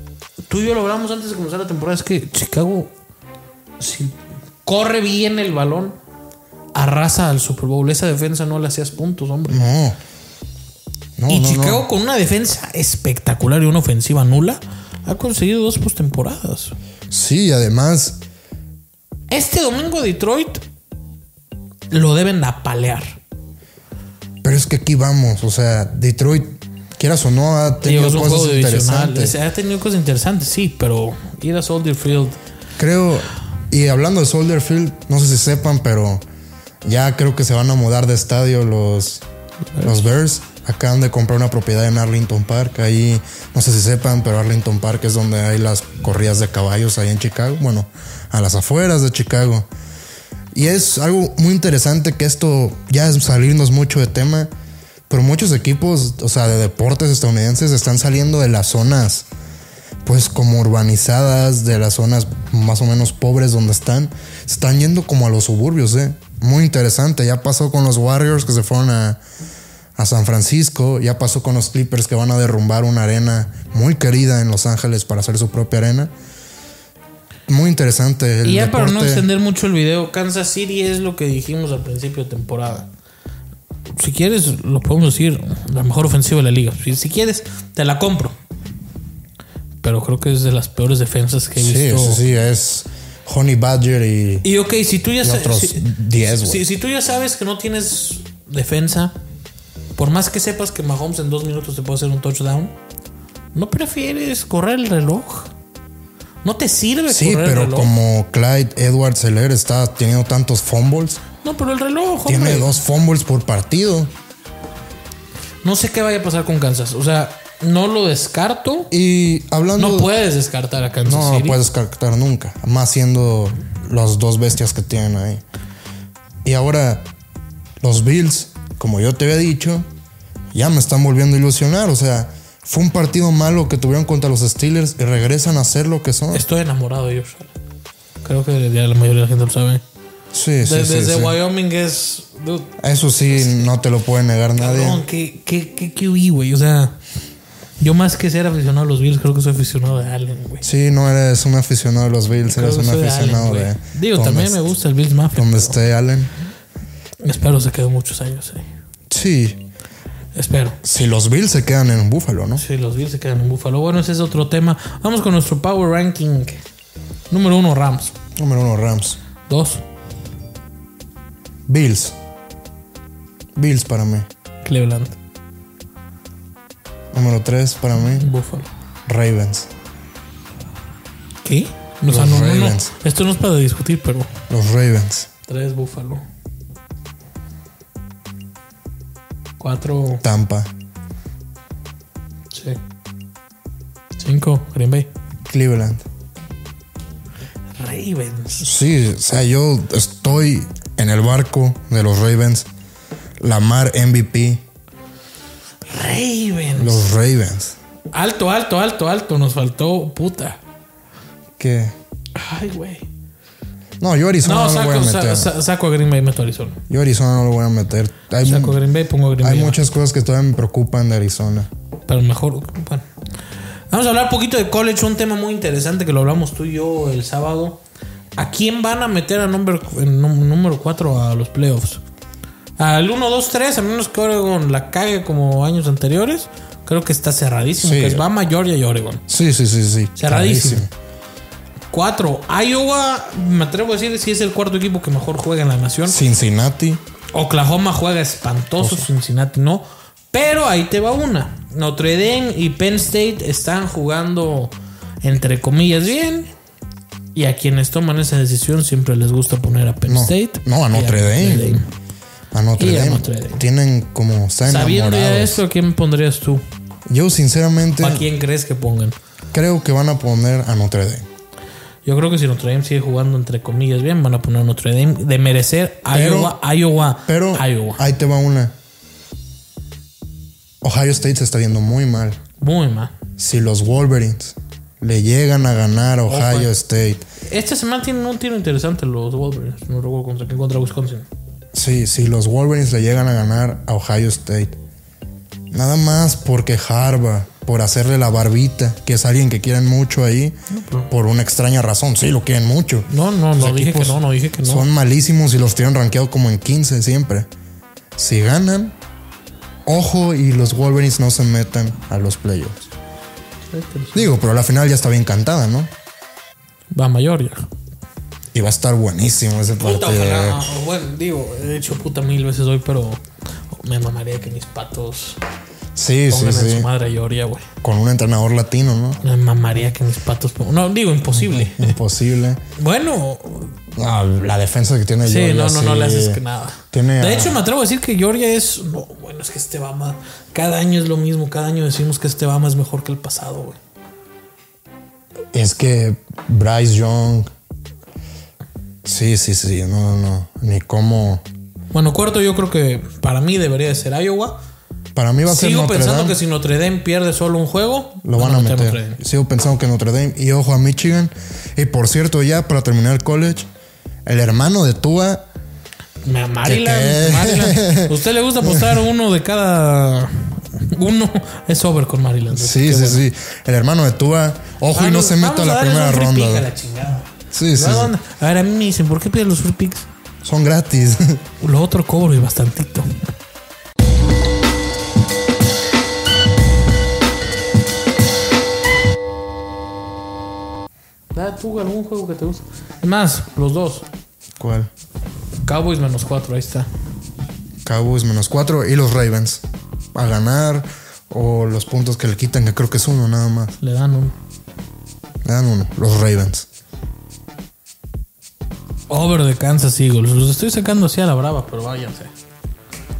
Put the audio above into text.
tú y yo lo hablamos antes de comenzar la temporada. Es que Chicago, si corre bien el balón, arrasa al Super Bowl. Esa defensa no le hacías puntos, hombre. no. No, y no, no. Chicago, con una defensa espectacular y una ofensiva nula, ha conseguido dos postemporadas. Sí, además, Este domingo Detroit lo deben apalear. pero es que aquí vamos, o sea, Detroit, quieras o no, ha Digo, tenido es un cosas juego divisional. interesantes. O sea, Ha tenido cosas interesantes, sí, pero ir a Soldier Field. Creo, y hablando de Soldier Field, no sé si sepan, pero ya creo que se van a mudar de estadio los, los Bears. Acaban de comprar una propiedad en Arlington Park. Ahí, no sé si sepan, pero Arlington Park es donde hay las corridas de caballos ahí en Chicago. Bueno, a las afueras de Chicago. Y es algo muy interesante que esto ya es salirnos mucho de tema. Pero muchos equipos, o sea, de deportes estadounidenses están saliendo de las zonas pues como urbanizadas de las zonas más o menos pobres donde están, se están yendo como a los suburbios, ¿eh? Muy interesante. Ya pasó con los Warriors que se fueron a, a San Francisco, ya pasó con los Clippers que van a derrumbar una arena muy querida en Los Ángeles para hacer su propia arena. Muy interesante. El y ya para no deporte. extender mucho el video, Kansas City es lo que dijimos al principio de temporada. Si quieres, lo podemos decir, la mejor ofensiva de la liga. Si, si quieres, te la compro. Pero creo que es de las peores defensas que he Sí, visto. sí, sí, es Honey Badger y, Y ok, si tú ya y sa- otros si- 10, güey. Si, si tú ya sabes que no tienes defensa, por más que sepas que Mahomes en dos minutos te puede hacer un touchdown, ¿no prefieres correr el reloj? No te sirve Sí, correr el pero reloj. como Clyde Edwards Seller está teniendo tantos fumbles, No, pero el reloj, tiene hombre. dos fumbles por partido. No sé qué vaya a pasar con Kansas. O sea, no lo descarto. Y hablando. No puedes descartar a Kansas No, pues, City. no puedes descartar nunca. Más siendo las dos bestias que tienen ahí. Y ahora, los Bills, como yo te había dicho, ya me están volviendo a ilusionar. O sea, fue un partido malo que tuvieron contra los Steelers y regresan a ser lo que son. Estoy enamorado de Josh Allen. Creo que ya la mayoría de la gente lo sabe. Sí, sí, De- sí, desde sí. Wyoming es. dude, Eso sí, no te lo puede negar nadie. Cabrón, qué, qué, qué QB, güey. O sea, yo más que ser aficionado a los Bills, creo que soy aficionado de Allen, güey. Sí, no eres un aficionado de los Bills, Creo eres que un soy de Allen, aficionado güey. de. Digo, donde también est- me gusta el Bills Mafia. Donde pero esté Allen. Espero se quede muchos años ahí. Sí, Espero. si los Bills se quedan en Búfalo, ¿no? Sí, los Bills se quedan en Buffalo. Bueno, ese es otro tema. Vamos con nuestro Power Ranking. Número uno, Rams. Número uno, Rams. Dos, Bills. Bills para mí. Cleveland. Número 3 para mí. Buffalo. Ravens. ¿Qué? No, o sea, Los no, no, no. Ravens. Esto no es para discutir, pero Los Ravens. tres Buffalo. Cuatro, Tampa. sí. Cinco, Green Bay. Cleveland. Ravens. Sí, o sea, yo estoy en el barco de los Ravens. Lamar MVP. Ravens. Los Ravens. Alto, alto, alto, alto. Nos faltó puta. ¿Qué? Ay, güey. No, yo Arizona no, No, lo voy a saco, sa- meter. Mm. sa- saco a Green Bay y meto a Arizona. Yo Arizona no lo voy a meter. Hay, mu- Saco a Green Bay pongo a Green hay Bay. muchas cosas que todavía me preocupan de Arizona. Pero mejor, bueno. Vamos a hablar un poquito de college, un tema muy interesante que lo hablamos tú y yo el sábado. ¿A quién van a meter a número, en nú- número 4 a los playoffs? Al 1, 2, 3, a menos que Oregon la cague como años anteriores. Creo que está cerradísimo. Sí. Que es Bama, Georgia y Oregon. Sí, sí, sí, sí. Cerradísimo. Clarísimo. 4. Iowa, me atrevo a decir, si es el cuarto equipo que mejor juega en la nación. Cincinnati. Oklahoma juega espantoso, Cincinnati no. Pero ahí te va una. Notre Dame y Penn State están jugando entre comillas bien. Y a quienes toman esa decisión siempre les gusta poner a Penn No, State. no, a y Notre Dame. A Notre Y a Dame. Notre Dame. Tienen como. Están Sabiendo ya enamorados. esto, ¿a quién pondrías tú? Yo sinceramente ¿O ¿A quién crees que pongan? creo que van a poner a Notre Dame. Yo creo que si Notre Dame sigue jugando entre comillas bien, van a poner a Notre Dame de merecer Pero- Iowa, Iowa, Pero Iowa. ahí te va una. Ohio State se está viendo muy mal. Muy mal. Si los Wolverines le llegan a ganar a Ohio State, Esta semana tienen un tiro interesante los Wolverines. No recuerdo contra quién, contra Wisconsin. sí, si los Wolverines le llegan a ganar a Ohio State, nada más porque Harvard, por hacerle la barbita, que es alguien que quieren mucho ahí, por una extraña razón, sí, lo quieren mucho. No, no, no dije que equipos no, no dije que no. Son malísimos y los tienen rankeado como en 15 siempre. Si ganan, ojo y los Wolverines no se metan a los playoffs. Digo, pero la final ya está bien cantada, ¿no? Va a Mayor ya. Y va a estar buenísimo ese partido. Bueno, digo, he hecho puta mil veces hoy, pero me mamaría que mis patos Sí, sí, pongan a su sí. madre a Georgia, güey. Con un entrenador latino, ¿no? Me mamaría que mis patos. pon- No, digo, imposible. Imposible. Bueno, No, la defensa que tiene sí, Georgia, no, no, no sí. le haces que nada. Tiene a- De hecho, me atrevo a decir que Georgia es. No, bueno, es que este Bama. Cada año es lo mismo. Cada año decimos que este Bama es mejor que el pasado, güey. Es que Bryce Young. Sí, sí, sí. No, no, no. Ni cómo. Bueno, cuarto, yo creo que para mí debería de ser Iowa. Para mí va a ser Sigo Notre pensando Dame. que si Notre Dame pierde solo un juego, Lo van a meter meter. Notre Dame. Sigo pensando que Notre Dame y ojo a Michigan. Y por cierto, ya para terminar el college, el hermano de Tua, Ma- ¿Qué, Maryland, qué? Maryland. ¿Usted le gusta apostar uno de cada uno? Es over con Maryland. sí, Qué sí, bueno. sí. El hermano de Tua, ojo y no Vamos- se meta a vamos la darles primera un free ronda. pick a güey. la chingada. Sí, sí, Luego, sí. anda- A ver, a mí me dicen, ¿por qué piden los free picks? Son gratis. Lo otro cobro y bastantito. Da tú algún juego que te guste. Es más, los dos. ¿Cuál? Cowboys menos cuatro, ahí está. Cowboys menos cuatro y los Ravens. a ganar o los puntos que le quitan, que creo que es uno nada más. Le dan un. Le dan uno, los Ravens. Over de Kansas Eagles. Los estoy sacando así a la brava, pero váyanse.